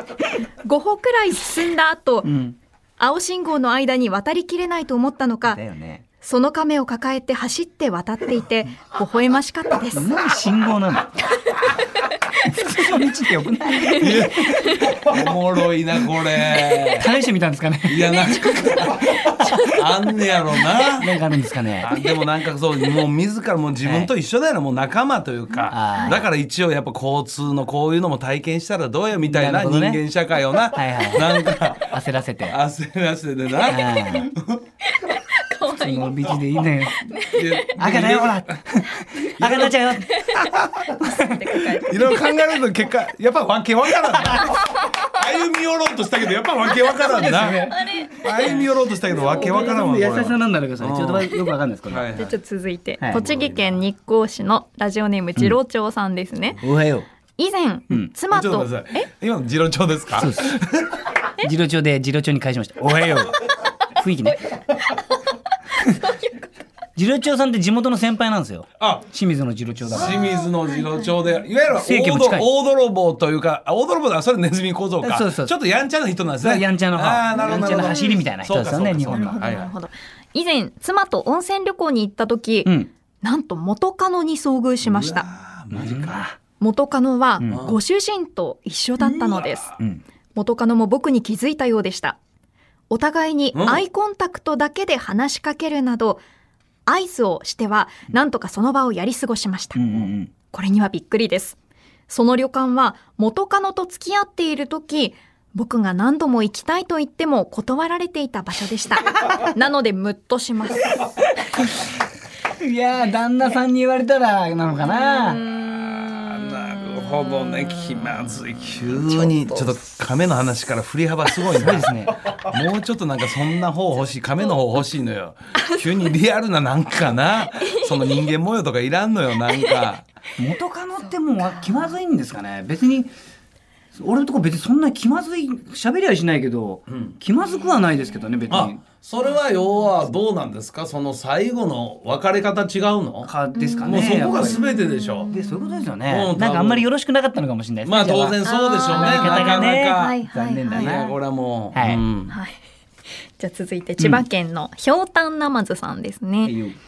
歩くらい進んだ後、うん青信号の間に渡りきれないと思ったのかだよねその亀を抱えて走って渡ってい て微笑ましかったです何信号なの普通の道でよく ないおもろいなこれ試してみたんですかねいやなんかあんねやろな何かあるんですかねあでもなんかそうもう自らもう自分と一緒だよな、もう仲間というはかいだから一応やっぱ交通のこういうのも体験したらどうよみたいななる人ほどね間社会をなはいはいなんか焦らせて焦らせてなはい可そ愛いの道でいいねで赤だよほ ら赤になっちゃうよいろいろ考えると結果やっぱわけわ からんな歩み寄ろうとしたけどやっぱわけわからんな、歩み寄ろうとしたけどわけわからんわこれ優はしさなんだろうけどさ、ちょっとよくわかんないですこれ。はいはいじゃあちょっと続いて、はい栃木県日光市のラジオネーム次郎長さんですね、おはよ以前、妻ちょっとと待ってくだえさい今の次郎長ですかう。う。ジロ帳でジロ帳に返しました。おはよう。雰囲気ね。ジロ帳さんって地元の先輩なんですよ。あ清水のジロ帳だから。清水の次郎長でいわゆる正大規もど近い大泥棒というかあ大泥棒だそれネズミ小僧かそうそうちょっとやんちゃな人なんですねやんちゃのああなるほやんどちるゃのほど走りみたいな人ですそよね、うか日そうか本の。はないるほど以前妻と温泉旅行に行った時、うん。なんと元カノに遭遇しましたあーマジか元カノはご主人と一緒だったのです、うん。元カノも僕に気づいたようでしたお互いにうんアイコンタクトだけで話しかけるなど合図をしてはなんとかその場をやり過ごしました、うんうんこれにはびっくりです。その旅館は元カノと付き合っている時、僕が何度も行きたいと言っても断られていた場所 でした。なのでムッとします。うん。いやー、旦那さんに言われたらなのかな。なるほどね気まずい急にちょっと亀の話から振り幅すごいなですね。もうちょっとなんかそんな方欲しい亀の方欲しいのよ急にリアルななんかなその人間模様とかいらんのよなんか元カノってもう気まずいんですかね。別に。俺のとこ別にそんな気まずい喋りはしないけど、気まずくはないですけどね別あにそれは要はどうなんですかその最後の別れ方違うのかですかねもうそこやっがぱり全てでしょでそういうことですようねん。なんかあんまりよろしくなかったのかもしれないですね。まあ当然じゃそうでしょうねあなーかねなか残念だいやな。これはもう、はいうんはい。じゃあ続いて千葉県のひょうたんなまずさんですね。